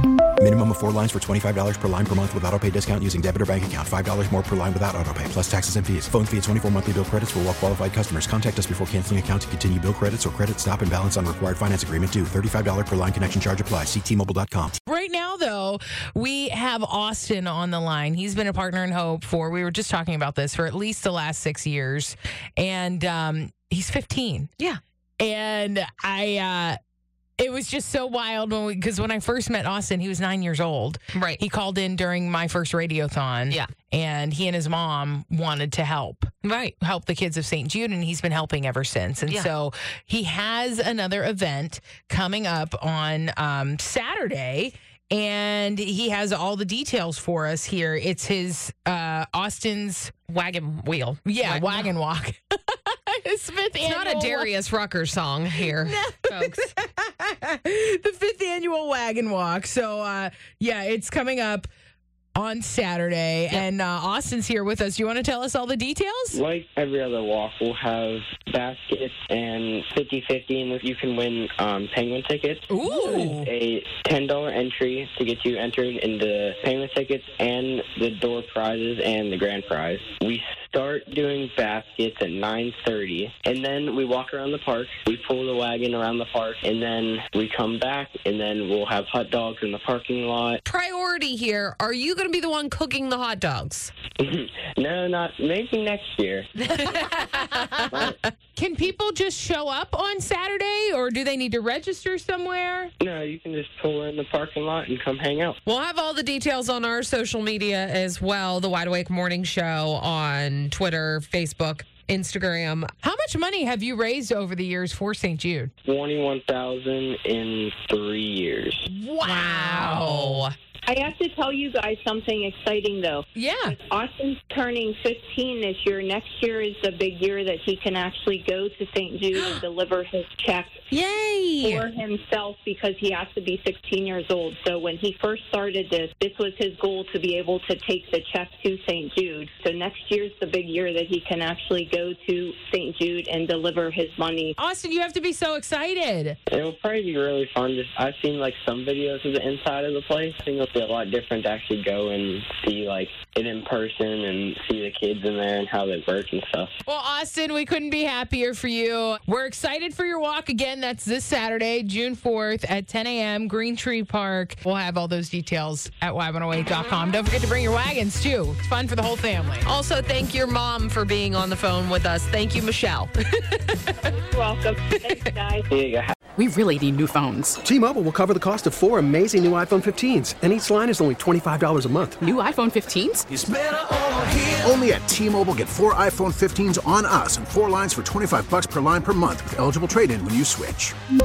Minimum of four lines for $25 per line per month with auto pay discount using debit or bank account. $5 more per line without auto pay, plus taxes and fees. Phone fee at 24 monthly bill credits for all well qualified customers. Contact us before canceling account to continue bill credits or credit stop and balance on required finance agreement due. $35 per line connection charge apply. Ctmobile.com. Right now, though, we have Austin on the line. He's been a partner in Hope for, we were just talking about this, for at least the last six years. And um, he's 15. Yeah. And I, uh, it was just so wild when we because when I first met Austin, he was nine years old. Right. He called in during my first radiothon. Yeah. And he and his mom wanted to help, Right. help the kids of St. Jude, and he's been helping ever since. And Yeah. so he has another event coming up on um, Saturday. And he has all the details for us here. It's his uh, Austin's Wagon wheel. yeah Wa- wagon walk. His fifth It's not a annual Darius Rucker song here, folks. the fifth annual wagon walk. So uh, yeah, it's coming up on Saturday, and uh, Austin's here with us. You want to tell us all the details? Like every other walk, we'll have baskets and 50 50, and you can win um, penguin tickets. Ooh, A $10 entry to get you entered in the penguin tickets and the door prizes and the grand prize. We start doing baskets at 9.30, and then we walk around the park. We pull the wagon around the park, and then we come back, and then we'll have hot dogs in the parking lot. Priority here. Are you going to be the one cooking the hot dogs? no, not maybe next year. can people just show up on Saturday, or do they need to register somewhere? No, you can just pull in the parking lot and come hang out. We'll have all the details on our social media as well. The Wide Awake Morning Show on Twitter, Facebook, Instagram. How much money have you raised over the years for St. Jude? 21,000 in three years. Wow. I have to tell you guys something exciting, though. Yeah, Austin's turning 15 this year. Next year is the big year that he can actually go to St. Jude and deliver his check Yay. for himself because he has to be 16 years old. So when he first started this, this was his goal to be able to take the check to St. Jude. So next year's the big year that he can actually go to St. Jude and deliver his money. Austin, you have to be so excited. It'll probably be really fun. Just I've seen like some videos of the inside of the place. I think it'll be a lot different to actually go and see like it in person and see the kids in there and how they work and stuff. Well, Austin, we couldn't be happier for you. We're excited for your walk again. That's this Saturday, June 4th at 10 a.m., Green Tree Park. We'll have all those details at y108.com. Don't forget to bring your wagons, too. It's fun for the whole family. Also, thank your mom for being on the phone with us. Thank you, Michelle. You're welcome. Thanks, guys. See you guys. We really need new phones. T-Mobile will cover the cost of four amazing new iPhone 15s, and each line is only $25 a month. New iPhone 15s? Only at T-Mobile get four iPhone 15s on us and four lines for 25 bucks per line per month with eligible trade-in when you switch.